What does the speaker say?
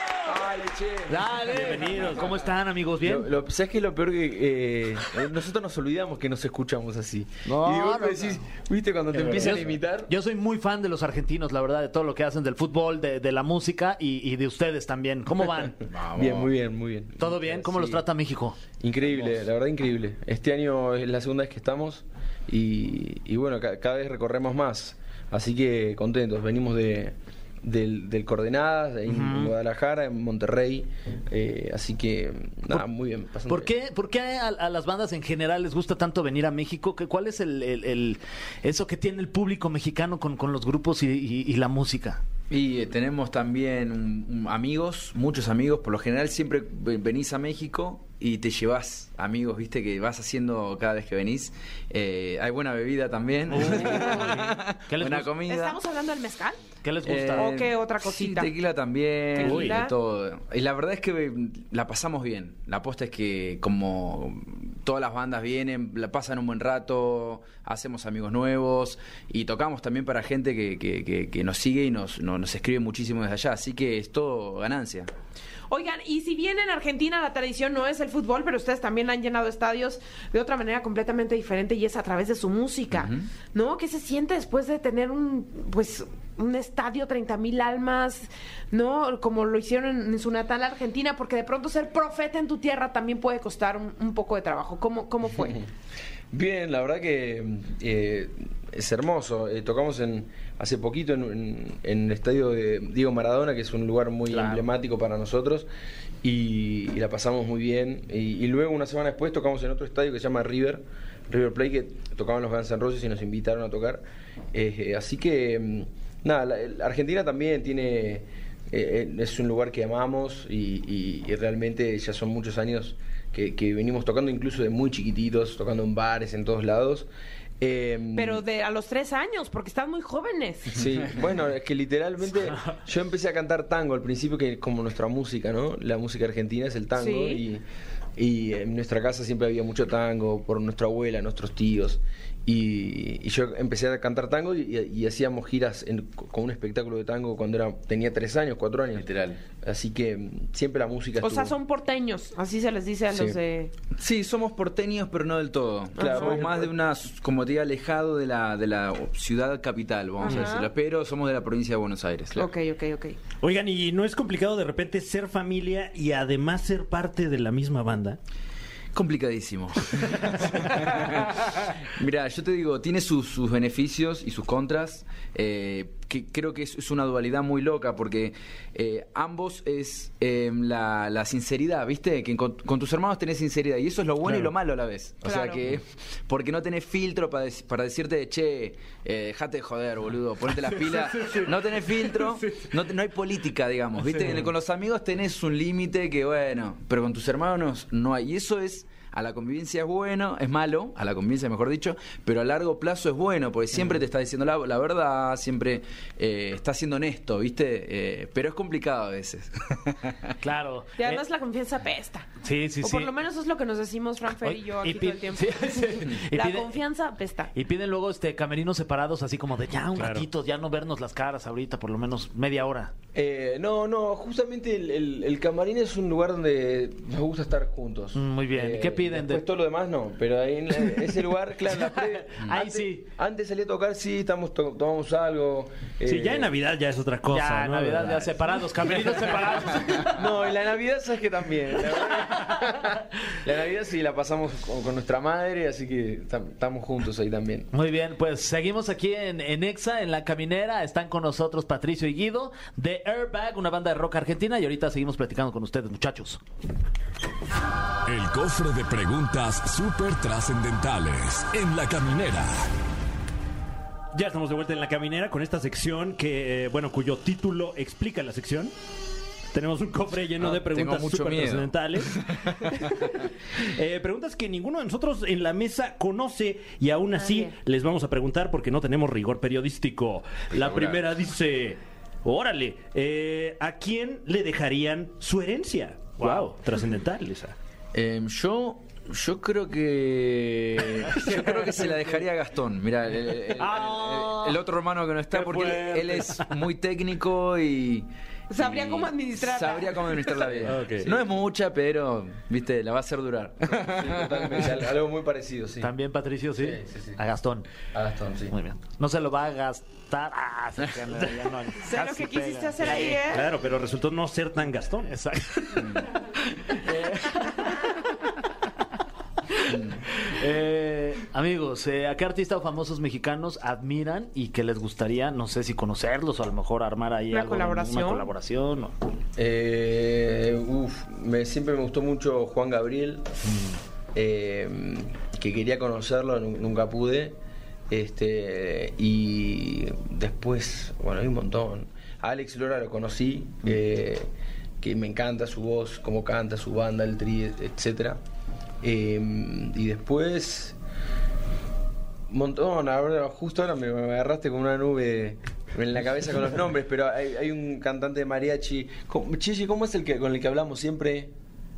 Dale, bienvenidos. ¿Cómo están, amigos? Lo, ¿Bien? lo, ¿Sabes qué es lo peor que eh, nosotros nos olvidamos que nos escuchamos así? No, y de golpe no, decís, ¿viste cuando te empiezan a imitar? Yo soy muy fan de los argentinos, la verdad, de todo lo que hacen, del fútbol, de, de la música y, y de ustedes también. ¿Cómo van? Bien, muy bien, muy bien. ¿Todo bien? ¿Cómo Sí. los trata México? Increíble, la verdad increíble. Este año es la segunda vez que estamos y, y bueno, ca- cada vez recorremos más. Así que contentos, venimos de, del, del Coordenadas, de ahí en Guadalajara, en Monterrey. eh, así que nada, muy bien. pasando ¿Por bien. qué, por qué a, a las bandas en general les gusta tanto venir a México? ¿Qué- ¿Cuál es el, el- el- eso que tiene el público mexicano con, con los grupos y, y- y la música? Y eh, tenemos también un- un- amigos, muchos amigos. Por lo general siempre ve- venís a México y te llevas amigos, viste, que vas haciendo cada vez que venís. Eh, hay buena bebida también. ¿Qué les buena gusta? comida. ¿Estamos hablando del mezcal? ¿Qué les Eh, gusta? ¿O qué otra Eh, sí, cosita? tequila también, Tequila. de todo. Y la verdad es que eh, la pasamos bien. La posta es que como todas las bandas vienen, la pasan un buen rato, hacemos amigos nuevos y tocamos también para gente que, que- que- que nos sigue y nos, no- nos escribe muchísimo desde allá. Así que es todo ganancia. Oigan, y si bien en Argentina la tradición no es el fútbol, pero ustedes también han llenado estadios de otra manera completamente diferente y es a través de su música, ¿no? ¿Qué se siente después de tener un, pues, un estadio, 30 mil almas, ¿no? Como lo hicieron en, en su natal Argentina, porque de pronto ser profeta en tu tierra también puede costar un, un poco de trabajo. ¿Cómo, cómo fue? Bien, la verdad que eh, es hermoso. Eh, tocamos en hace poquito en, en- en el estadio de Diego Maradona, que es un lugar muy Claro. emblemático para nosotros, y, y la pasamos muy bien. Y, y luego, una semana después, tocamos en otro estadio que se llama River, River Play, que tocaban los Guns N' Roses y nos invitaron a tocar. Eh, eh, así que, mm, nada, la- la Argentina también tiene. Eh, eh, es un lugar que amamos y, y- y realmente ya son muchos años que, que venimos tocando, incluso de muy chiquititos, tocando en bares, en todos lados. Em, Pero de a los tres años, porque están muy jóvenes. Sí, bueno, es que literalmente yo empecé a cantar tango al principio, que como nuestra música, ¿no? La música argentina es el tango Sí. y, y en nuestra casa siempre había mucho tango por nuestra abuela, nuestros tíos. Y, y yo empecé a cantar tango y, y hacíamos giras en- con un espectáculo de tango cuando era, tenía tres años, cuatro años. Literal. Así que mm, siempre la música O sea, estuvo. son porteños, así se les dice a Sí. los de... Sí, somos porteños, pero no del todo. Claro, somos porque- más de una, como te digo, alejado de la, de la ciudad capital, vamos Ajá. a decirlo. Pero somos de la provincia de Buenos Aires. claro. Ok, ok, ok. Oigan, ¿y no es complicado de repente ser familia y además ser parte de la misma banda? Complicadísimo. Mira, yo te digo, tiene sus, sus beneficios y sus contras. eh, que creo que es, es una dualidad muy loca porque eh, ambos es eh, la, la sinceridad, ¿viste? Que con, con tus hermanos tenés sinceridad y eso es lo bueno y Claro. lo malo a la vez. O sea Claro. que, porque no tenés filtro para, dec- para decirte, che, eh, dejate de joder, boludo, ponete las pilas. No tenés filtro, no, te- no hay política, digamos, ¿viste? En el- Con los amigos tenés un límite que, bueno, pero con tus hermanos no hay. Y eso es, a la convivencia es bueno, es malo, a la convivencia mejor dicho, pero a largo plazo es bueno, porque siempre te está diciendo la, la verdad, siempre eh, está siendo honesto, ¿viste? Eh, pero es complicado a veces. Claro. Eh, Y además la confianza pesta. Sí, sí, o sí. por lo menos es lo que nos decimos Franfer y yo aquí todo el tiempo. La confianza pesta. Y piden luego este camerinos separados, así como de ya un Claro. ratito, ya no vernos las caras ahorita, por lo menos media hora. Eh, no, no, justamente el, el- el camarín es un lugar donde nos gusta estar juntos. Eh, Mm, muy bien. ¿Y qué piden de- Después todo lo demás no, pero ahí en la- ese lugar, claro, en la previa- Ahí antes, sí. Antes salí a tocar, sí, estamos to- tomamos algo. sí, eh, ya en Navidad ya es otra cosa. ya, ¿no? Navidad, ya separados, camerinos separados. No, en la Navidad sabes que también. La, verdad- la Navidad sí la pasamos con, con nuestra madre, así que tam- estamos juntos ahí también. Muy bien, pues seguimos aquí en, en Exa, en La Caminera. Están con nosotros Patricio y Guido de Airbag, una banda de rock argentina. Y ahorita seguimos platicando con ustedes, muchachos. El cofre de preguntas súper trascendentales en la caminera. Ya estamos de vuelta en la caminera con esta sección que, eh, bueno, cuyo título explica la sección. Tenemos un cofre lleno Ah, de preguntas tengo mucho súper miedo. trascendentales. Eh, preguntas que ninguno de nosotros en la mesa conoce y aún así bien. les vamos a preguntar porque no tenemos rigor periodístico. La primera dice: Órale, eh, ¿a quién le dejarían su herencia? Wow, trascendental, esa. Em, yo, yo creo que. Yo creo que se la dejaría a Gastón. Mira, el, el- el- Ah. el otro hermano que no está, Qué porque él, fuerte. él es muy técnico y. Sabría y cómo administrarla. Sabría cómo administrarla bien. Ok. Sí. No es mucha, pero, viste, la va a hacer durar. Sí, totalmente, al- algo muy parecido, sí. También Patricio, ¿sí? Sí, sí, sí. A Gastón. A Gastón, sí. Muy bien. No se lo va a gastar. Ah, se queda, ya no, Sé lo casi que quisiste pega. hacer ahí, ¿eh? Claro, pero resultó no ser tan Gastón. Exacto. Eh, amigos, eh, ¿a qué artista o famosos mexicanos admiran y que les gustaría, no sé si conocerlos o a lo mejor armar ahí Una algo, colaboración. una colaboración? o- Eh, uf, me, siempre me gustó mucho Juan Gabriel, eh, que quería conocerlo, nu- nunca pude. Este, y después, bueno, hay un montón. A Alex Lora lo conocí, eh, que me encanta su voz, cómo canta, su banda, el tri, etc. y después, montón, ahora, justo ahora me, me agarraste con una nube en la cabeza con los nombres, pero hay, hay un cantante de mariachi. ¿Cómo- Chichi, ¿cómo es el que con el que hablamos siempre?